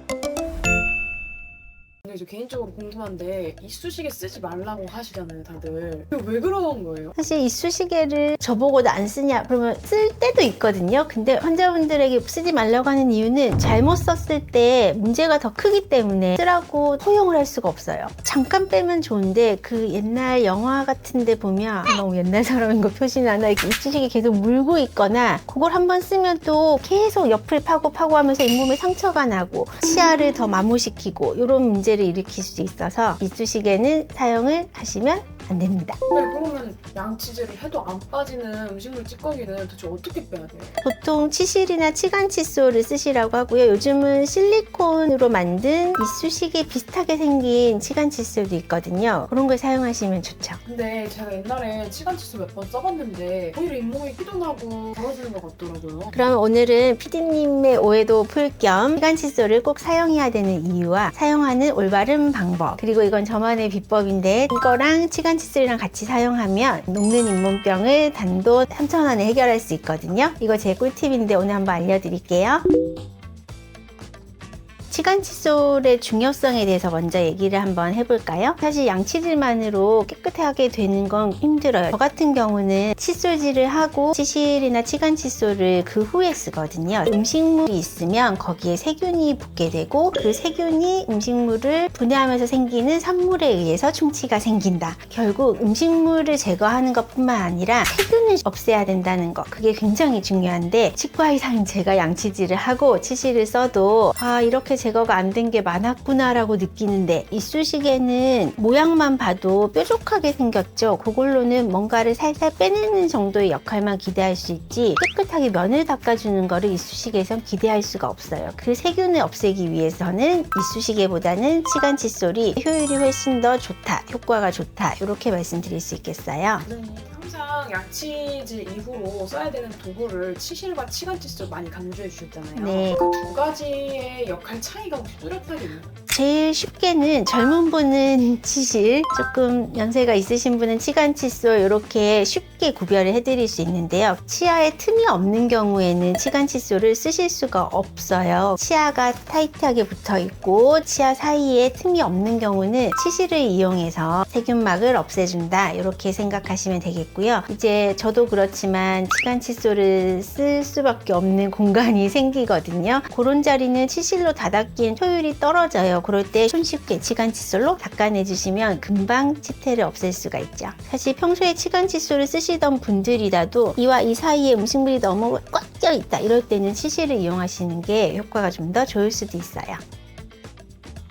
근데 이제 개인적으로 궁금한데 이쑤시개 쓰지 말라고 하시잖아요, 다들. 이거 왜 그러는 거예요? 사실 이쑤시개를 저보고도 안 쓰냐 그러면 쓸 때도 있거든요 근데 환자분들에게 쓰지 말라고 하는 이유는 잘못 썼을 때 문제가 더 크기 때문에 쓰라고 허용을 할 수가 없어요 잠깐 빼면 좋은데 그 옛날 영화 같은 데 보면 아, 너무 옛날 사람인 거 표시나나 이렇게 이쑤시개 계속 물고 있거나 그걸 한번 쓰면 또 계속 옆을 파고 파고 하면서 잇몸에 상처가 나고 치아를 더 마모시키고 이런 문제를 일으킬 수 있어서 이쑤시개는 사용을 하시면 안 됩니다 네, 그러면 양치질을 해도 안 빠지는 음식물 찌꺼기는 도대체 어떻게 빼야 돼요? 보통 치실이나 치간 칫솔을 쓰시라고 하고요. 요즘은 실리콘으로 만든 이쑤시개 비슷하게 생긴 치간 칫솔도 있거든요. 그런 걸 사용하시면 좋죠. 근데 제가 옛날에 치간 칫솔 몇 번 써봤는데 오히려 잇몸이 휘둔하고 벌어지는 것 같더라고요. 그럼 오늘은 피디님의 오해도 풀 겸 치간 칫솔을 꼭 사용해야 되는 이유와 사용하는 올바른 방법 그리고 이건 저만의 비법인데 이거랑 치간 칫솔이랑 같이 사용하면 녹는 잇몸병을 단돈 3,000원에 해결할 수 있거든요. 이거 제 꿀팁인데 오늘 한번 알려드릴게요. 치간 칫솔의 중요성에 대해서 먼저 얘기를 한번 해볼까요? 사실 양치질만으로 깨끗하게 되는 건 힘들어요. 저 같은 경우는 칫솔질을 하고 치실이나 치간 칫솔을 그 후에 쓰거든요. 음식물이 있으면 거기에 세균이 붙게 되고 그 세균이 음식물을 분해하면서 생기는 산물에 의해서 충치가 생긴다. 결국 음식물을 제거하는 것뿐만 아니라 세균을 없애야 된다는 거. 그게 굉장히 중요한데 치과 의사인 제가 양치질을 하고 치실을 써도 아 이렇게 제거가 안 된 게 많았구나라고 느끼는데 이쑤시개는 모양만 봐도 뾰족하게 생겼죠. 그걸로는 뭔가를 살살 빼내는 정도의 역할만 기대할 수 있지 깨끗하게 면을 닦아주는 거를 이쑤시개에선 기대할 수가 없어요. 그 세균을 없애기 위해서는 이쑤시개보다는 치간 칫솔이 효율이 훨씬 더 좋다, 효과가 좋다 이렇게 말씀드릴 수 있겠어요. 선생님 항상 양치질 이후로 써야 되는 도구를 치실과 치간 칫솔 많이 강조해 주셨잖아요. 네. 그 두 가지의 역할 차이가 혹시 뚜렷하게 있나요? 제일 쉽게는 젊은 분은 치실, 조금 연세가 있으신 분은 치간 칫솔 이렇게 쉽게 구별을 해드릴 수 있는데요. 치아에 틈이 없는 경우에는 치간 칫솔을 쓰실 수가 없어요. 치아가 타이트하게 붙어 있고 치아 사이에 틈이 없는 경우는 치실을 이용해서 세균막을 없애준다 이렇게 생각하시면 되겠고요. 이제 저도 그렇지만 치간 칫솔을 쓸 수밖에 없는 공간이 생기거든요. 그런 자리는 치실로 닫았기엔 효율이 떨어져요. 그럴 때 손쉽게 치간 칫솔로 닦아내주시면 금방 치태를 없앨 수가 있죠. 사실 평소에 치간 칫솔을 쓰시던 분들이라도 이와 이 사이에 음식물이 너무 꽉 껴 있다 이럴 때는 치실을 이용하시는 게 효과가 좀 더 좋을 수도 있어요.